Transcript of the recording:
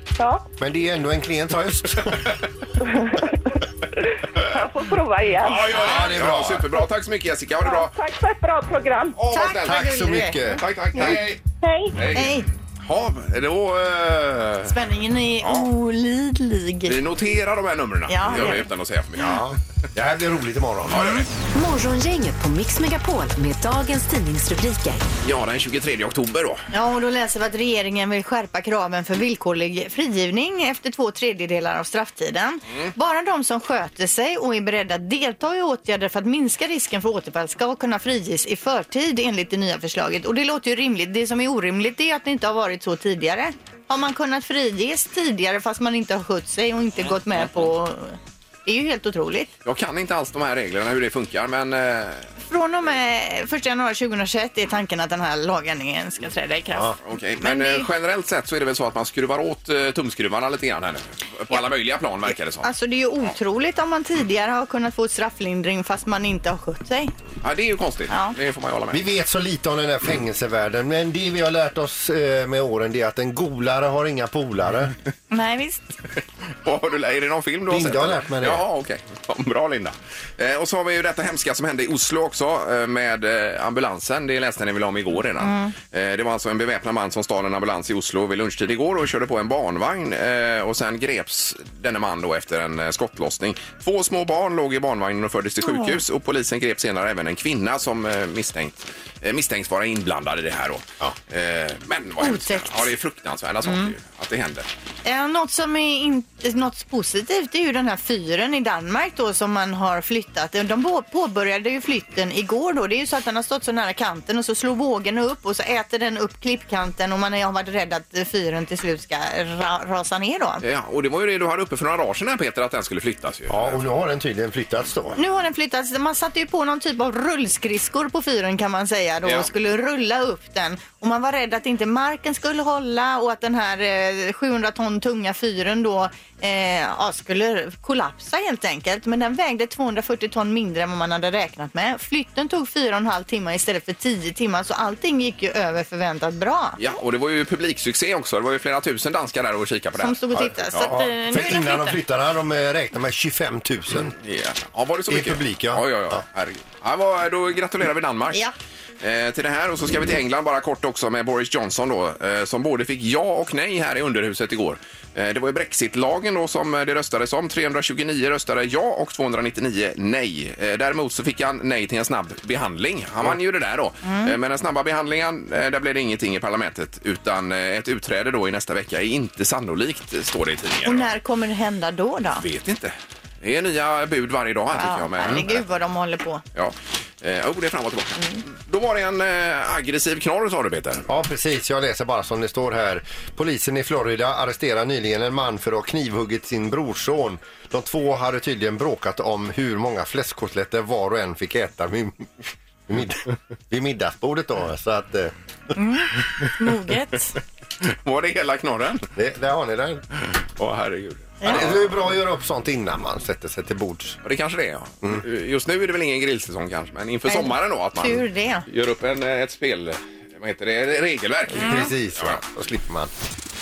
Ja, Men det är ändå en klen tröst. jag får prova igen. Ja, ja, det är bra. superbra. Tack så mycket Jessica. Ha det bra. Tack för ett bra program. Åh, vad Tack. snällt. Tack så mycket. Tack, tack. Hej. Hej. Hej. Ja, då... Eh, Spänningen är olidlig. vi noterar de här numren. Ja, gör det vi gör utan att säga för mycket. Ja, det här blir roligt imorgon. Ja, det gör vi. Morgongänget på Mix Megapol med dagens tidningsrubriker. ja, den 23 oktober då. Ja, och då läser vi att regeringen vill skärpa kraven för villkorlig frigivning efter två tredjedelar av strafftiden. Bara de som sköter sig och är beredda att delta i åtgärder för att minska risken för återfall ska kunna friges i förtid enligt det nya förslaget. Och det låter ju rimligt. Det som är orimligt är att det inte har varit så tidigare. Har man kunnat friges tidigare fast man inte har skött sig och inte gått med på... Det är ju helt otroligt. Jag kan inte alls de här reglerna, hur det funkar, men... Eh, Från och med 1 januari 2021 är tanken att den här lagändringen ska träda i kraft. okej. Men, Men det- eh, generellt sett så är det väl så att man skruvar åt eh, tumskruvarna lite grann här nu. På alla möjliga plan verkar det som. Alltså det är ju otroligt om man tidigare har kunnat få strafflindring fast man inte har skött sig. Ja, det är ju konstigt. Ja. Det får man ju hålla med. Vi vet så lite om den här fängelsevärlden men det vi har lärt oss eh, med åren det är att en golare har inga polare. Nej visst. Vad har du lärt- Är det någon film du har Linda sett? har eller? lärt mig det. Jaha, okej. Ja, Bra Linda. Eh, och så har vi ju detta hemska som hände i Oslo också eh, med eh, ambulansen. Det läste ni väl om igår redan. Eh, det var alltså en beväpnad man som stal en ambulans i Oslo vid lunchtid igår och körde på en barnvagn. Eh, och sen greps denne man då efter en eh, skottlossning. Två små barn låg i barnvagnen och fördes till sjukhus och polisen grep senare även en kvinna som eh, misstänkt eh, misstänks vara inblandad i det här då. Eh, men vad hemskt. Otäckt. Ja, det är fruktansvärda saker ju, att det händer. Eh, något som är in, något positivt är ju den här fyren i Danmark då som man har flyttat. Eh, De på- påbörjade ju flytten igår då. Det är ju så att den har stått så nära kanten och så slår vågen upp och så äter den upp klippkanten och man har varit rädd att eh, fyren till slut ska ra, rasa ner då. Ja, och det var ju det du hade uppe för några dagar sedan här, Peter, att den skulle flyttas ju. Ja, och nu har den tydligen flyttats då. Nu har den flyttats. Man satte ju på någon typ av rullskridskor på fyren kan man säga då Ja. och skulle rulla upp den. Och man var rädd att inte marken skulle hålla och att den här eh, 700 ton tunga fyren då eh, ja, skulle kollapsa helt enkelt. Men den vägde 240 ton mindre än vad man hade räknat med. Flytten tog fyra och en halv timme istället för 10 timmar så allting gick ju över förväntat bra. Ja, och det var ju publiksuccé också. Det var ju flera tusen danskar där och kikade på det. Som stod och tittade. Så att, eh, nu är den För innan flyttad. de flyttade hade de eh, räknat med 25 000. Ja. ja, var det så I mycket? publik, ja. Ja, ja, ja. Ja. Herregud. ja vad- då gratulerar vi Danmark. Ja. Eh, till det här och så ska vi till England bara kort också med Boris Johnson då eh, som både fick ja och nej här i underhuset igår. Eh, det var ju Brexitlagen då som eh, det röstades om. 329 röstade ja och 299 nej. Eh, däremot så fick han nej till en snabb behandling. Han vann ju det där då. Eh, men den snabba behandlingen, eh, där blev det ingenting i parlamentet utan eh, ett utträde då i nästa vecka är inte sannolikt eh, står det i tidningen. Och när kommer det hända då då? Vet inte. Det är nya bud varje dag här tycker Ja, jag. med- herregud Mm. vad de håller på. Ja. Eh, oh, det är fram och tillbaka. Då var det en eh, aggressiv knorr sa du Peter. Ja, precis. Jag läser bara som det står här. Polisen i Florida arresterar nyligen en man för att ha knivhuggit sin brorson. De två hade tydligen bråkat om hur många fläskkotletter var och en fick äta vid, vid, mid, vid middagsbordet. Då. Så att, eh, Moget. Var det hela knorren? det, där har ni den. Åh herregud. Ja. Det är ju bra att göra upp sånt innan man sätter sig till bords. Ja, Det kanske det är ja. Eh, Just nu är det väl ingen grillsäsong kanske men inför Nej, sommaren då att man tur det. eh, gör upp en, eh, ett spel, vad heter det, regelverk. Precis, va? då slipper man.